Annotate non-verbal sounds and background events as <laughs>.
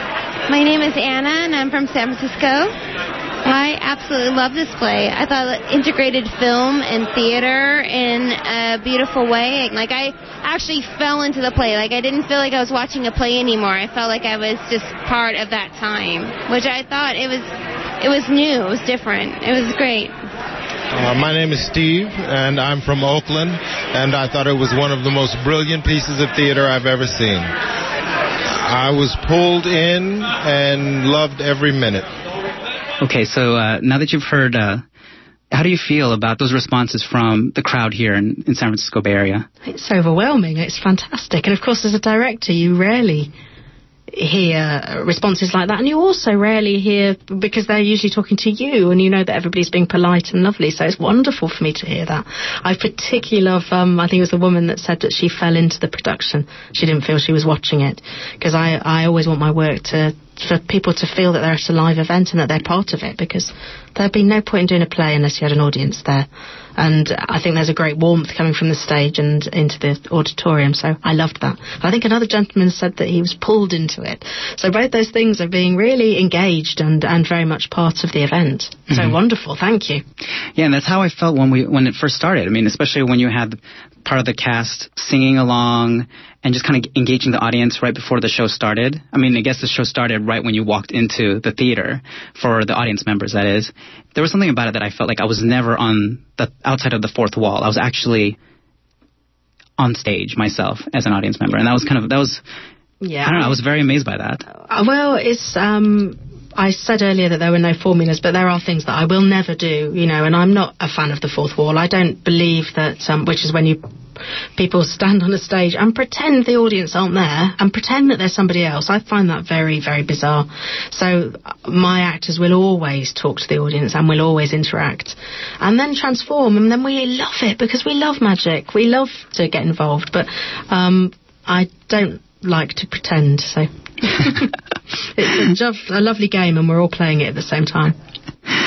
My name is Anna, and I'm from San Francisco. I absolutely love this play. I thought it integrated film and theater in a beautiful way. Like I actually fell into the play. Like I didn't feel like I was watching a play anymore. I felt like I was just part of that time, which I thought it was it was new, it was different. It was great. Uh, my name is Steve, and I'm from Oakland, and I thought it was one of the most brilliant pieces of theater I've ever seen. I was pulled in and loved every minute. Okay, so uh, now that you've heard, uh, how do you feel about those responses from the crowd here in, in San Francisco Bay Area? It's overwhelming. It's fantastic. And of course, as a director, you rarely hear responses like that, and you also rarely hear because they're usually talking to you, and you know that everybody's being polite and lovely. So it's wonderful for me to hear that. I particularly love. Um, I think it was the woman that said that she fell into the production. She didn't feel she was watching it because I I always want my work to for people to feel that they're at a live event and that they're part of it because there'd be no point in doing a play unless you had an audience there. And I think there's a great warmth coming from the stage and into the auditorium, so I loved that. I think another gentleman said that he was pulled into it. So both those things are being really engaged and, and very much part of the event. So mm-hmm. wonderful, thank you. Yeah, and that's how I felt when we when it first started. I mean, especially when you had part of the cast singing along and just kind of engaging the audience right before the show started. I mean, I guess the show started right when you walked into the theater for the audience members, that is. There was something about it that I felt like I was never on the outside of the fourth wall. I was actually on stage myself as an audience member, and that was kind of that was. Yeah, I don't know. I was very amazed by that. Uh, well, it's um, I said earlier that there were no formulas, but there are things that I will never do, you know, and I'm not a fan of the fourth wall. I don't believe that, um, which is when you people stand on a stage and pretend the audience aren't there and pretend that there's somebody else. I find that very, very bizarre. So my actors will always talk to the audience and will always interact and then transform and then we love it because we love magic. We love to get involved, but um, I don't like to pretend, so. <laughs> it's a, a, lovely game, and we're all playing it at the same time.